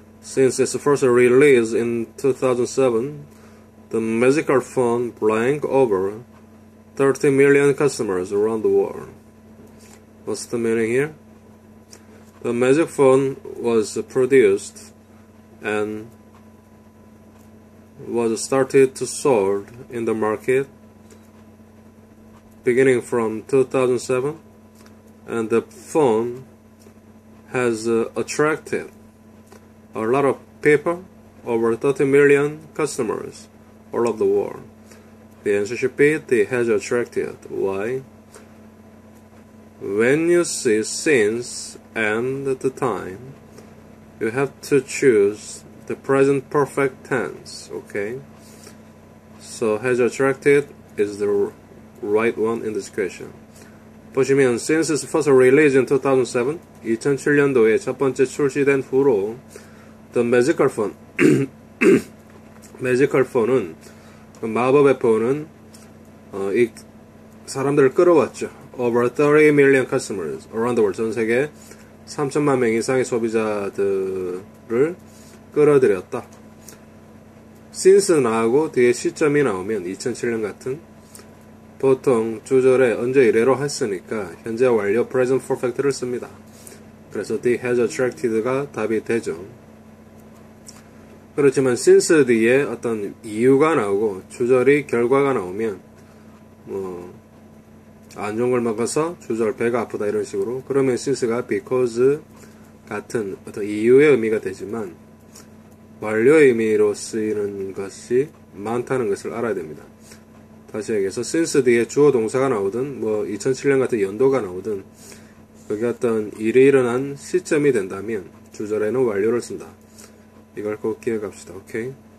Since its first release in 2007, the magical phone blank over 30 million customers around the world. What's the meaning here? The magic phone was produced and was started to sold in the market beginning from 2007 and the phone has uh, attracted a lot of people over 30 million customers all over the world. The answer should be has attracted. Why? When you see since and at the time you have to choose the present perfect tense okay? So has attracted is the right one in this question 보시면 since first in 2007 2007년도에 첫 번째 출시된 후로 The Magical Phone Magical Phone은 마법의 폰은 어, 이 사람들을 끌어왔죠. Over 30 million customers around the world 전 세계 3천만 명 이상의 소비자들을 끌어들였다. since 나오고 뒤에 시점이 나오면 2007년 같은 보통 주절에 언제 이래로 했으니까 현재 완료 present perfect를 씁니다. 그래서 the has attracted가 답이 되죠. 그렇지만 since 뒤에 어떤 이유가 나오고 주절이 결과가 나오면 뭐 안 좋은 걸 먹어서 주절 배가 아프다 이런 식으로 그러면 since가 because 같은 어떤 이유의 의미가 되지만 완료의 의미로 쓰이는 것이 많다는 것을 알아야 됩니다. 다시 얘기해서 since 뒤에 주어 동사가 나오든 뭐 2007년 같은 연도가 나오든 그게 어떤 일이 일어난 시점이 된다면 주절에는 완료를 쓴다. 이걸 꼭 기억합시다. 오케이?